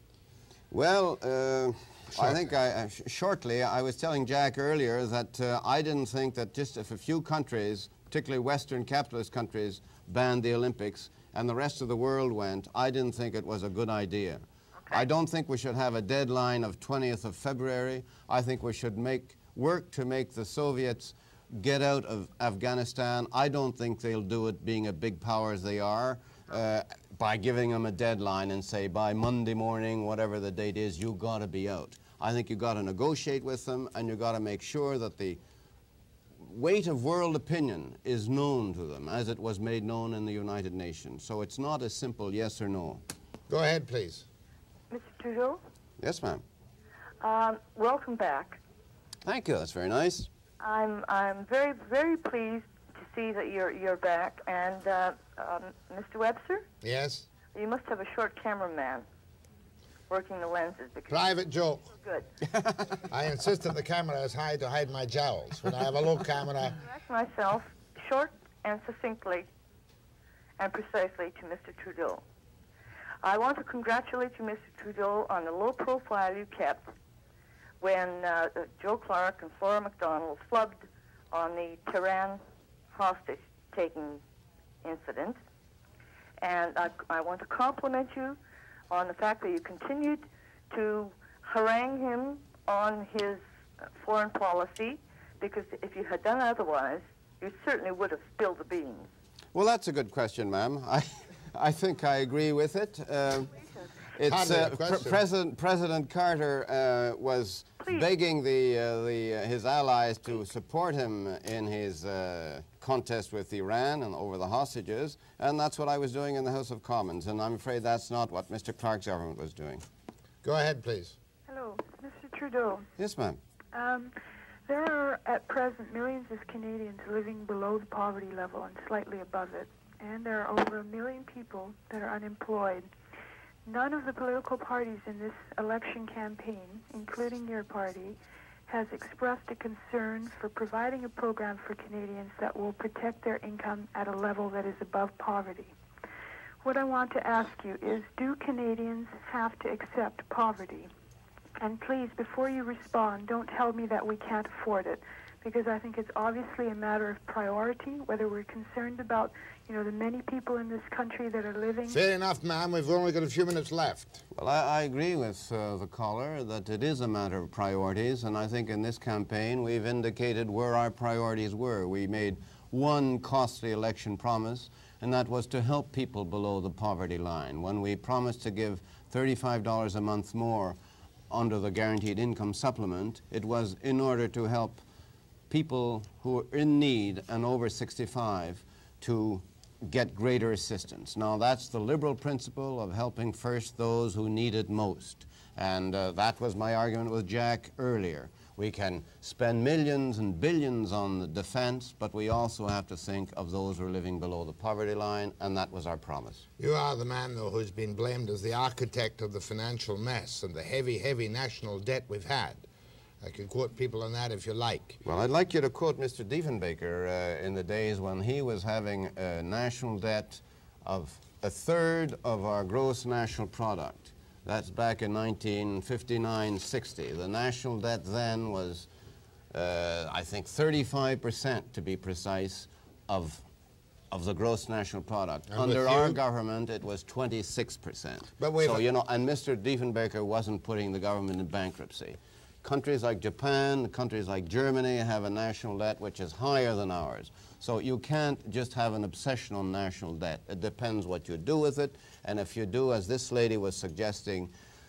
Well, uh, I think I, uh, sh- shortly, I was telling Jack earlier that uh, I didn't think that just if a few countries, particularly Western capitalist countries, banned the Olympics and the rest of the world went, I didn't think it was a good idea. I don't think we should have a deadline of 20th of February. I think we should make work to make the Soviets get out of Afghanistan. I don't think they'll do it being a big power as they are uh, by giving them a deadline and say by Monday morning, whatever the date is, you've got to be out. I think you've got to negotiate with them and you've got to make sure that the weight of world opinion is known to them as it was made known in the United Nations. So it's not a simple yes or no. Go ahead, please. Mr. Trudeau, Yes, ma'am. um, welcome back. Thank you. That's very nice. I'm I'm very very pleased to see that you're you're back. And uh, um, Mr. Webster, Yes. you must have a short cameraman working the lenses because Private joke. good. I insist that the camera is high to hide my jowls. When I have a low camera, Direct myself short and succinctly and precisely to Mr. Trudeau. I want to congratulate you, Mr. Trudeau, on the low profile you kept when uh, Joe Clark and Flora MacDonald flubbed on the Tehran hostage taking incident. And I, I want to compliment you on the fact that you continued to harangue him on his foreign policy, because if you had done otherwise, you certainly would have spilled the beans. Well, that's a good question, ma'am. I, I think I agree with it. Uh, it's uh, Pre- question. President President Carter uh, was Please. begging the uh, the uh, his allies to support him in his uh, contest with Iran and over the hostages, and that's what I was doing in the House of Commons. And I'm afraid that's not what Mr. Clark's government was doing. go ahead, please. Hello, Mr. Trudeau. Yes, ma'am. Um, there are at present millions of Canadians living below the poverty level and slightly above it, and there are over a million people that are unemployed. None of the political parties in this election campaign, including your party, has expressed a concern for providing a program for Canadians that will protect their income at a level that is above poverty. What I want to ask you is do Canadians have to accept poverty? And please, before you respond, don't tell me that we can't afford it, because I think it's obviously a matter of priority, whether we're concerned about, you know, the many people in this country that are living. Fair enough, ma'am. We've only got a few minutes left. Well, I, I agree with uh, the caller that it is a matter of priorities, and I think in this campaign we've indicated where our priorities were. We made one costly election promise, and that was to help people below the poverty line. When we promised to give $35 a month more under the guaranteed income supplement, it was in order to help people who are in need and over 65 to get greater assistance. Now, that's the liberal principle of helping first those who need it most. And uh, that was my argument with Jack earlier. We can spend millions and billions on the defense, but we also have to think of those who are living below the poverty line, and that was our promise. You are the man, though, who's been blamed as the architect of the financial mess and the heavy, heavy national debt we've had. I can quote people on that if you like. Well, I'd like you to quote Mr. Diefenbaker uh, in the days when he was having a national debt of a third of our gross national product. That's back in 1959-60. The national debt then was, uh, I think, 35% to be precise, of of the gross national product. And Under our government, it was 26%. But we've- so, you know, and Mr. Diefenbaker wasn't putting the government in bankruptcy. Countries like Japan, countries like Germany have a national debt which is higher than ours. So you can't just have an obsession on national debt. It depends what you do with it. And if you do, as this lady was suggesting,